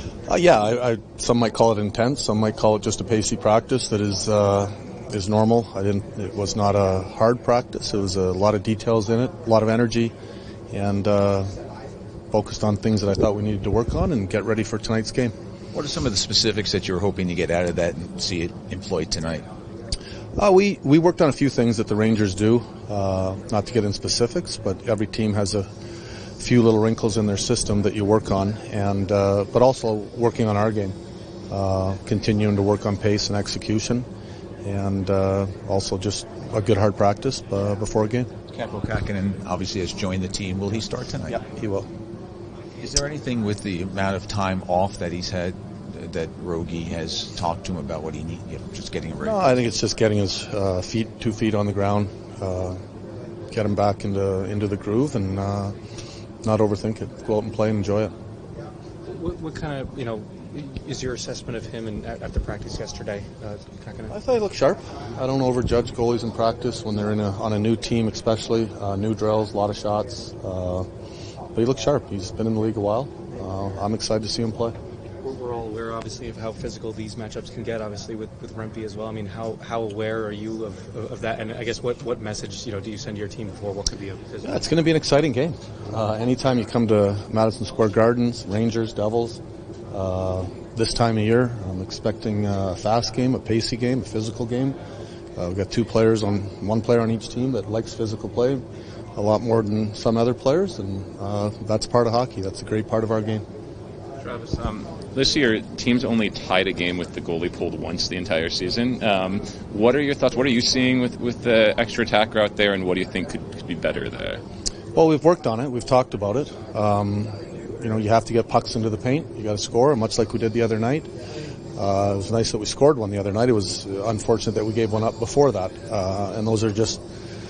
Uh, yeah, I, I, some might call it intense. Some might call it just a pacey practice that is uh, is normal. I didn't. It was not a hard practice. It was a lot of details in it, a lot of energy, and uh, focused on things that I thought we needed to work on and get ready for tonight's game. What are some of the specifics that you were hoping to get out of that and see it employed tonight? Uh, we we worked on a few things that the Rangers do. Uh, not to get in specifics, but every team has a few little wrinkles in their system that you work on, and uh, but also working on our game, uh, continuing to work on pace and execution, and uh, also just a good hard practice uh, before a game. Kaapo Kähkönen obviously has joined the team. Will he start tonight? Yeah, he will. Is there anything with the amount of time off that he's had that Rogie has talked to him about what he needs, you know, just getting ready? No, I think it's just getting his uh, feet, two feet on the ground, uh, get him back into into the groove, and uh, not overthink it. Go out and play and enjoy it. What, what kind of you know is your assessment of him and after practice yesterday? Uh, I thought he looked sharp. I don't overjudge goalies in practice when they're in a, on a new team, especially uh, new drills, a lot of shots. Uh, but he looked sharp. He's been in the league a while. Uh, I'm excited to see him play we're all aware, obviously, of how physical these matchups can get. Obviously, with with Rempe as well. I mean, how how aware are you of, of that? And I guess what what message you know do you send to your team before what could be a? Yeah, it's going to be an exciting game. Uh, anytime you come to Madison Square Gardens, Rangers, Devils. Uh, this time of year, I'm expecting a fast game, a pacey game, a physical game. Uh, we've got two players on one player on each team that likes physical play a lot more than some other players, and uh, that's part of hockey. That's a great part of our game. Travis, um, this year, teams only tied a game with the goalie pulled once the entire season. Um, what are your thoughts? What are you seeing with, with the extra attacker out there, and what do you think could, could be better there? Well, we've worked on it. We've talked about it. Um, you know, you have to get pucks into the paint. You got to score, much like we did the other night. Uh, it was nice that we scored one the other night. It was unfortunate that we gave one up before that. Uh, and those are just,